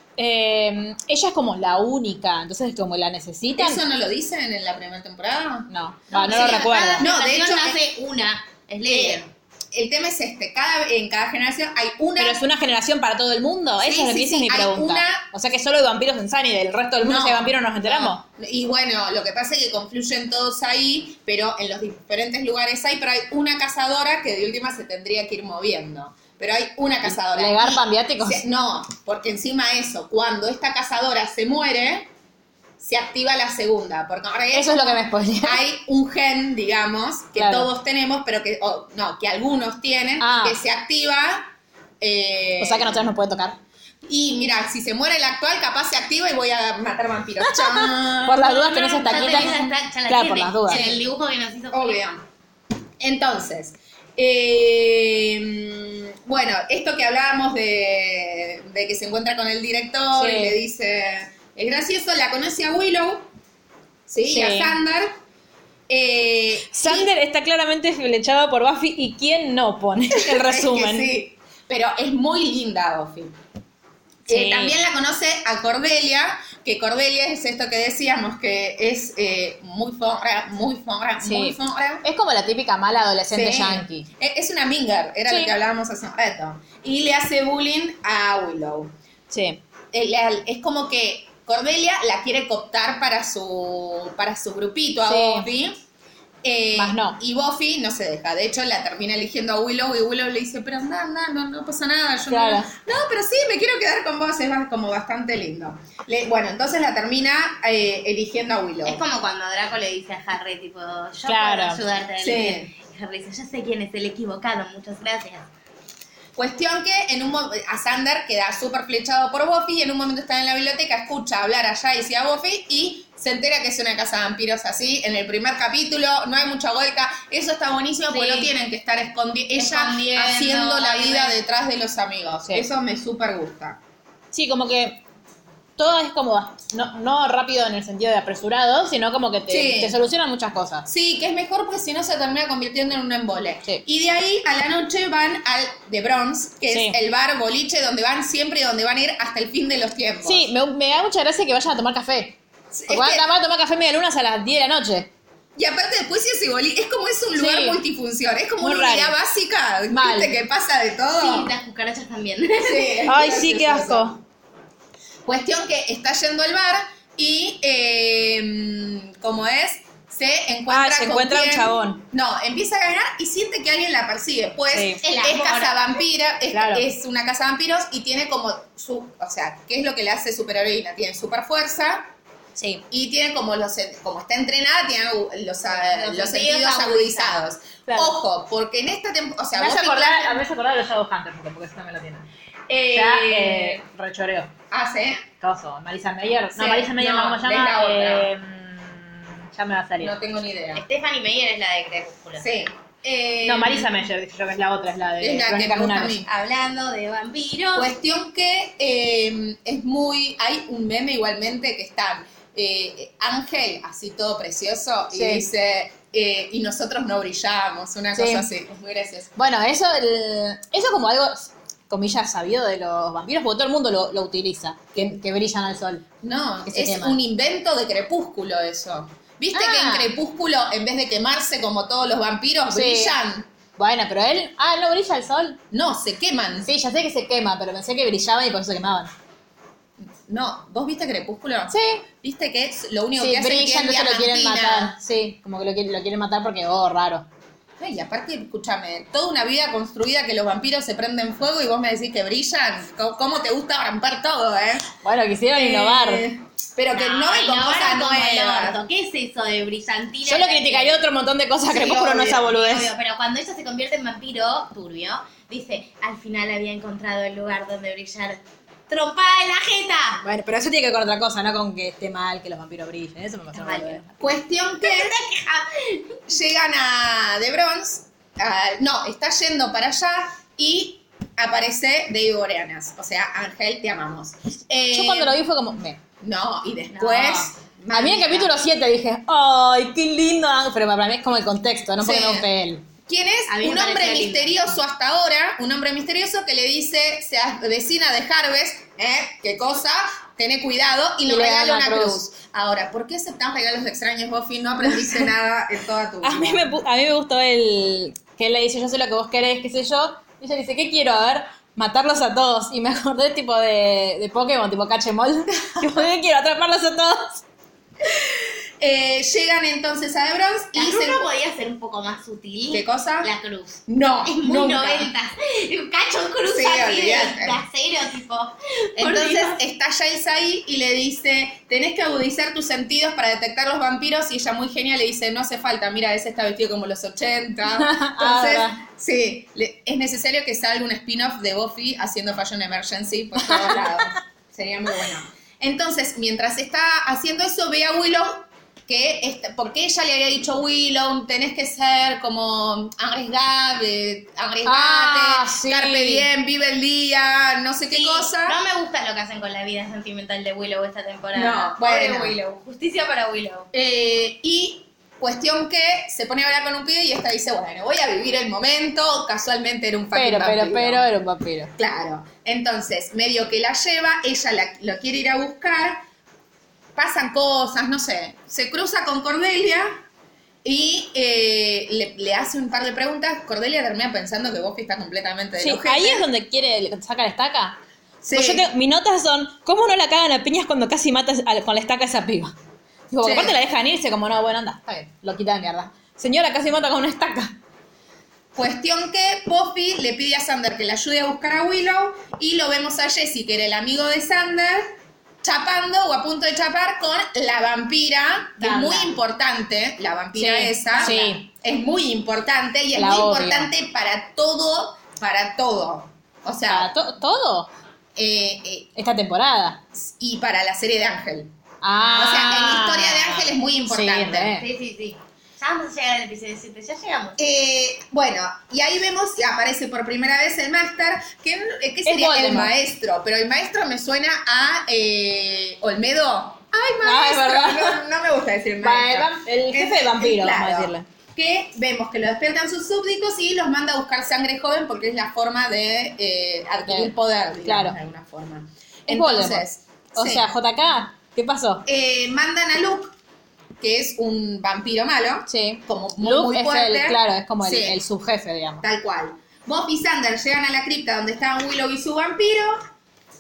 Eh, ella es como la única, entonces como la necesitan. ¿Eso no lo dicen en la primera temporada? No, va, Ah, no eh, sí, lo acá- recuerdo. No, de hecho es- hace una eh, Slayer. El tema es este, cada, en cada generación hay una... Pero es una generación para todo el mundo, Sí, eso es lo sí, que dice sí, mi hay pregunta. una- O sea que solo hay vampiros en Sunny, del resto del mundo si hay vampiros nos enteramos. no. Ah, Y bueno, lo que pasa es que confluyen todos ahí, pero en los diferentes lugares hay, pero hay una cazadora que de última se tendría que ir moviendo. Pero hay una cazadora. ¿Le garpan Y- viáticos? se- no, porque encima eso, cuando esta cazadora se muere, se activa la segunda. Porque ahora Eso es lo que me spoilé. hay un gen, digamos, que Claro. todos tenemos, pero que, o, no, que algunos tienen, Ah. que se activa. eh, O sea que nosotros nos puede tocar. Y mira, si se muere el actual, capaz se activa y voy a matar vampiros. Chao. Por las dudas tenés Ya esta tenés esta- quita. ya la Claro, por tiene, las dudas. En el dibujo que nos hizo Obvio. Entonces, eh, bueno, esto que hablábamos de, de que se encuentra con el director Sí. y le dice, es gracioso, la conoce a Willow, ¿sí? Y Sí. a Sander. Eh, Sander está claramente flechado por Buffy y quién no pone el resumen. Es que sí, pero es muy linda Buffy. Eh, Sí. también la conoce a Cordelia, que Cordelia es esto que decíamos, que es eh, muy forra, muy forra, Sí. muy forra. Es como la típica mala adolescente Sí. yankee. E- Es una minger, era Sí. lo que hablábamos hace un rato. Y le hace bullying a Willow. Sí. Eh, le- es como que Cordelia la quiere cooptar para su, para su grupito a Sí. Buffy. Eh, Más no. Y Buffy no se deja. De hecho, la termina eligiendo a Willow y Willow le dice, pero anda, anda, no, no pasa nada. Yo no- Claro. no, pero sí, me quiero quedar con vos. Es ba- como bastante lindo. Le- bueno, entonces la termina eh, eligiendo a Willow. Es como cuando Draco le dice a Harry, tipo, yo Claro. puedo ayudarte. Sí. Y Harry dice, yo sé quién es el equivocado, muchas gracias. Cuestión que en un mo- a Sander queda súper flechado por Buffy y en un momento está en la biblioteca, escucha hablar a Giles y a Buffy y se entera que es una casa de vampiros así. En el primer capítulo no hay mucha vuelta. Eso está buenísimo porque Sí. no tienen que estar escondi ella Escondiendo, haciendo la ay, vida re. detrás de los amigos. Sí. Eso me súper gusta. Sí, como que todo es como, no, no rápido en el sentido de apresurado, sino como que te, Sí. te solucionan muchas cosas. Sí, que es mejor porque si no se termina convirtiendo en un embole. Sí. Y de ahí a la noche van al The Bronze, que Sí. es el bar boliche donde van siempre y donde van a ir hasta el fin de los tiempos. Sí, me, me da mucha gracia que vayan a tomar café. Es Porque van que- a van a tomar café media lunas a las 10 de la noche. Y aparte después ese boli es como es un lugar Sí. multifunción, es como Muy una unidad raro. básica, ¿viste? Mal. que pasa de Sí, todo. las cucarachas también. Oh. Sí, Ay, sí, qué gracioso. asco. Cuestión que está yendo al bar y, eh, em, como es, se encuentra, Ah, se con encuentra un quién- chabón. No, empieza a caminar y siente que alguien la persigue. Pues Sí. El es amor. cazavampira, es, Claro. es una cazavampiros y tiene como su. O sea, ¿qué es lo que le hace superheroína? Tiene super fuerza Sí. y tiene como los. Como está entrenada, tiene agu- los, ah, Los los sentidos sentidos agudizados. Claro. Ojo, porque en esta temporada. O sea, me vos hace picás- acordar, a mí se acordar de los Shadowhunters, porque, porque eso también lo tiene. Eh, Ya, eh, rechoreo. hace. Coso, Marisa Meyer. No, Sí, Marisa Meyer no, no, ¿cómo se de llama? la otra. Eh, mm, ya me va a salir. No tengo ni idea. Stephanie Meyer es la de Crepúsculo. Sí. no, Marisa Meyer, dije yo que es la otra, es la de eh, Es la que Verónica me gusta a Lunares. mí. Hablando de vampiros. Cuestión que eh, es muy. Hay un meme igualmente que está eh, Ángel, así todo precioso, Sí. y dice. eh, y nosotros no brillamos, una Sí. cosa así. Es muy gracioso. Bueno, eso, el- eso como algo, comillas, sabido de los vampiros, porque todo el mundo lo, lo utiliza, que, que brillan al sol. No, Que se es quema. un invento de crepúsculo eso. ¿Viste Ah. que en crepúsculo, en vez de quemarse como todos los vampiros, Sí. brillan? Bueno, pero él, ah, no brilla el sol. No, se queman. Sí, ya sé que se quema, pero pensé que brillaban y por eso quemaban. No, ¿vos viste crepúsculo? Sí, ¿Viste que es lo único sí que hacen que brillan, es entonces lo quieren diamantina? matar. Sí, como que lo, quieren- lo quieren matar porque, oh, raro. Ay, aparte, escúchame, toda una vida construida que los vampiros se prenden fuego y vos me decís que brillan. ¿Cómo, cómo te gusta romper todo, eh? Bueno, quisieron innovar. Eh, Pero que no hay con innovaron cosas como el nuevas. orto. ¿Qué es eso de brillantina? Yo lo criticaría otro montón de cosas, Sí, Crepúsculo no obvio, esa boludez. Obvio, pero cuando ella se convierte en vampiro turbio, dice, al final había encontrado el lugar donde brillar. ¡Trompada en la jeta! Bueno, pero eso tiene que ver con otra cosa, no con que esté mal que los vampiros brillen. Eso me pasó Está mal, mal. eh. Cuestión que llegan a The Bronze, ah, no, está yendo para allá y aparece Dave Boreanas. O sea, Ángel, te amamos. Eh, Yo cuando lo vi fue como, me. No, y Pues, después... Ah. A mí en el mamita. capítulo 7 dije, ¡ay, qué lindo! Ángel", Pero para mí es como el contexto, no porque Sí. no fue él. ¿Quién A mí es? me Un hombre pareció lindo. misterioso hasta ahora, un hombre misterioso que le dice, se vecina de Harvest, ¿eh? ¿Qué cosa? Tené cuidado y le regala una cruz. Ahora, ¿por qué aceptás regalos de extraños, Buffy? No aprendiste nada en toda tu vida. A mí, me, pu- a mí me gustó el que él le dice, yo sé lo que vos querés, qué sé yo. Y ella dice, ¿qué quiero? A ver, matarlos a todos. Y me acordé tipo de, de Pokémon, tipo Cachemol. tipo, ¿qué quiero? Atraparlos a todos. Eh, llegan entonces a The Bronze La y cruz se... no podía ser un poco más sutil. ¿Qué cosa? La cruz. No, Es muy nunca. noventas. Cacho cruz Sí, así de olvídate. trasero, tipo. por Entonces Dios. está Giles ahí y le dice, tenés que agudizar tus sentidos para detectar los vampiros y ella muy genial le dice, no hace falta, mira, ese está vestido como los 80. Ah, Entonces, verdad. sí, le- es necesario que salga un spin-off de Buffy haciendo Fashion Emergency por todos lados. Sería muy bueno. Entonces, mientras está haciendo eso, ve a Willow que esta- porque ella le había dicho Willow, tenés que ser como arriesgá, eh, arriesgate, Ah, sí. carpe diem, vive el día, no sé qué Sí, cosa. No me gusta lo que hacen con la vida sentimental de Willow esta temporada. No, Pobre bueno. Willow. Justicia para Willow. Eh, y cuestión que se pone a hablar con un pibe y esta dice, bueno, voy a vivir el momento, casualmente era un fucking Pero, pero, vampiro. pero, eh. era un vampiro. Claro, entonces, medio que la lleva, ella la- lo quiere ir a buscar, pasan cosas, no sé, se cruza con Cordelia y eh, le, le hace un par de preguntas, Cordelia termina pensando que Buffy está completamente de Sí, ahí es donde quiere sacar la estaca. Sí. Pues yo tengo- mis notas son, ¿cómo no la cagan a piñas cuando casi matas al- con la estaca a esa piba? Digo, porque Sí. aparte la dejan irse como, no, bueno, anda, está bien, lo quita de mierda. Señora, casi mata con una estaca. Cuestión que Buffy le pide a Sander que le ayude a buscar a Willow y lo vemos a Jesse, que era el amigo de Sander, chapando o a punto de chapar con la vampira, que es Darla. muy importante, la vampira Sí, esa, sí. es muy importante y es La muy odio. importante para todo, para todo. O Para sea, Ah, to- todo eh, eh, esta temporada. y para la serie de Ángel. Ah. O sea, en la historia de Ángel es muy importante. Sí, re. Sí, sí, sí. Ya vamos a llegar al episodio 7, ya llegamos. Eh, bueno, y ahí vemos que aparece por primera vez el Master, que, eh, que Es sería el Voldemort. maestro, pero el maestro me suena a eh, Olmedo. Ay, maestro. Ah, es verdad. No, no me gusta decir Va, el maestro. vam- el jefe Es- de vampiros, claro, vamos a decirle. Que vemos que lo despiertan sus súbditos y los manda a buscar sangre joven porque es la forma de eh, adquirir Bien. poder, digamos, Claro. de alguna forma. Es Entonces, O sí. sea, JK, ¿qué pasó? Eh, mandan a Luke, que es un vampiro malo, Sí. como muy, Luke muy es fuerte. el, claro, es como el, Sí. el subjefe, digamos. Tal cual. Bob y Sander llegan a la cripta donde estaban Willow y su vampiro.